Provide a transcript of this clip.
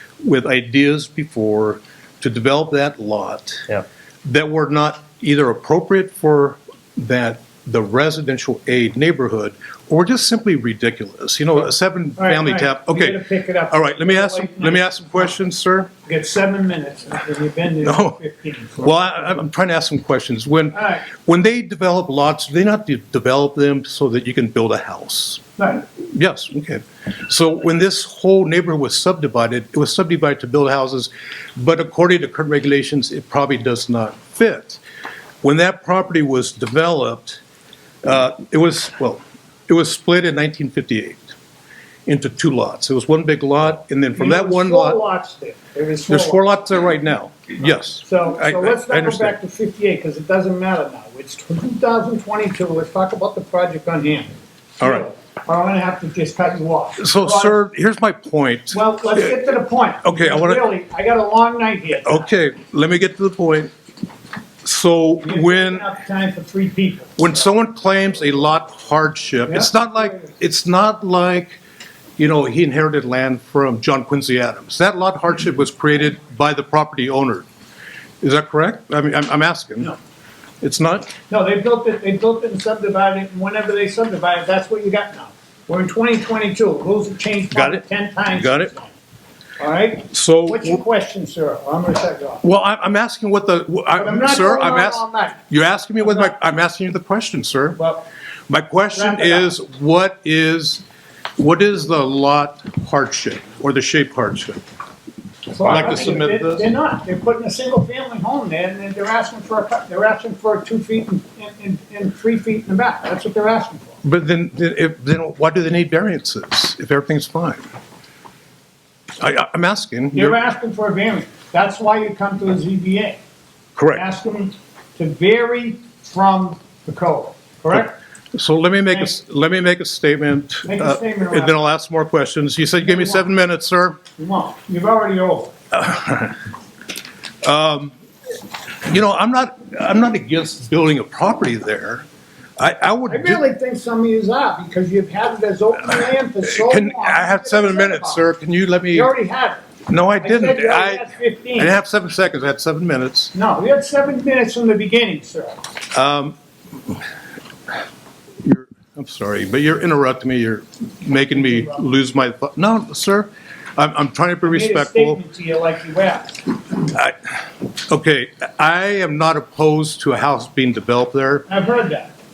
with ideas before to develop that lot Yeah. that were not either appropriate for that, the residential aid neighborhood, or just simply ridiculous. You know, a All right, seven-family all right. tap, You okay. gotta pick it up. All right, let me ask, some- Wait, let me ask some questions, sir. You got seven minutes, and you've been there No. for fifteen. Well, I, I'm trying to ask some questions. When, All right. when they develop lots, do they not de- develop them so that you can build a house? Right. Yes, okay. So when this whole neighborhood was subdivided, it was subdivided to build houses, but according to current regulations, it probably does not fit. When that property was developed, uh, it was, well, it was split in 1958 into two lots. It was one big lot, and then from There that was one Four lot, lots there, there is four. there's four lots. lots there right now, yes. So, I- so I- let's I not go understand. back to fifty-eight, because it doesn't matter now, it's two thousand twenty-two, let's talk about the project on hand. All right. Or I'm gonna have to just cut you off. So, Well, sir, here's my point. Well, let's get to the point. Okay, I wanna- Really, I got a long night here. tonight. Okay, let me get to the point. So You're taking when. up time for three people. when someone claims a lot hardship, it's Yeah. not like, it's not like, you know, he inherited land from John Quincy Adams. That lot hardship was created by the property owner. Is that correct? I mean, I'm, I'm asking. No. It's not? No, they built it, they built it and subdivided it, and whenever they subdivide it, that's what you got now. We're in twenty twenty-two, rules have changed Got probably it. ten times. Got it. All right, So, what's your question, sir? I'm gonna shut you off. well, I'm, I'm asking what the, But I'm I, not sir, going I'm on all asking, night. you're asking me with my, I'm asking you the question, sir. Well, My question Wrap it up. is, what is, what is the lot hardship or the shape hardship? so I'd like to I think submit they're- this. They're not, they're putting a single-family home there, and they're- they're asking for a, cou- they're asking for two feet and, and- and, and three feet in the back, that's what they're asking for. But then, then if, then why do they need variances if everything's fine? I, I- I'm asking. You're asking for a variance, that's why you come to a ZBA. Correct. Ask them to vary from the code, correct? So let me make a, s- let me make a statement. Make a uh, statement, And then I'll ask more questions. You said you gave me seven minutes, sir. You won't, you've already over. You know, I'm not, I'm not against building a property there. I, I would. I do- really think some of yous are, because you've had it as open land for so long. Uh, Can, I have seven minutes, sir. Can you let me? You already had it. No, I I said didn't. you already I, had I fifteen. didn't have seven seconds. I had seven minutes. No, we had seven minutes from the beginning, sir. You're, I'm sorry, but you're interrupting me. You're making me lose my, thought. no, sir. I'm, I'm trying to be Made a respectful. statement to you like you asked. Okay, I am not opposed to a house being developed there. I've heard that.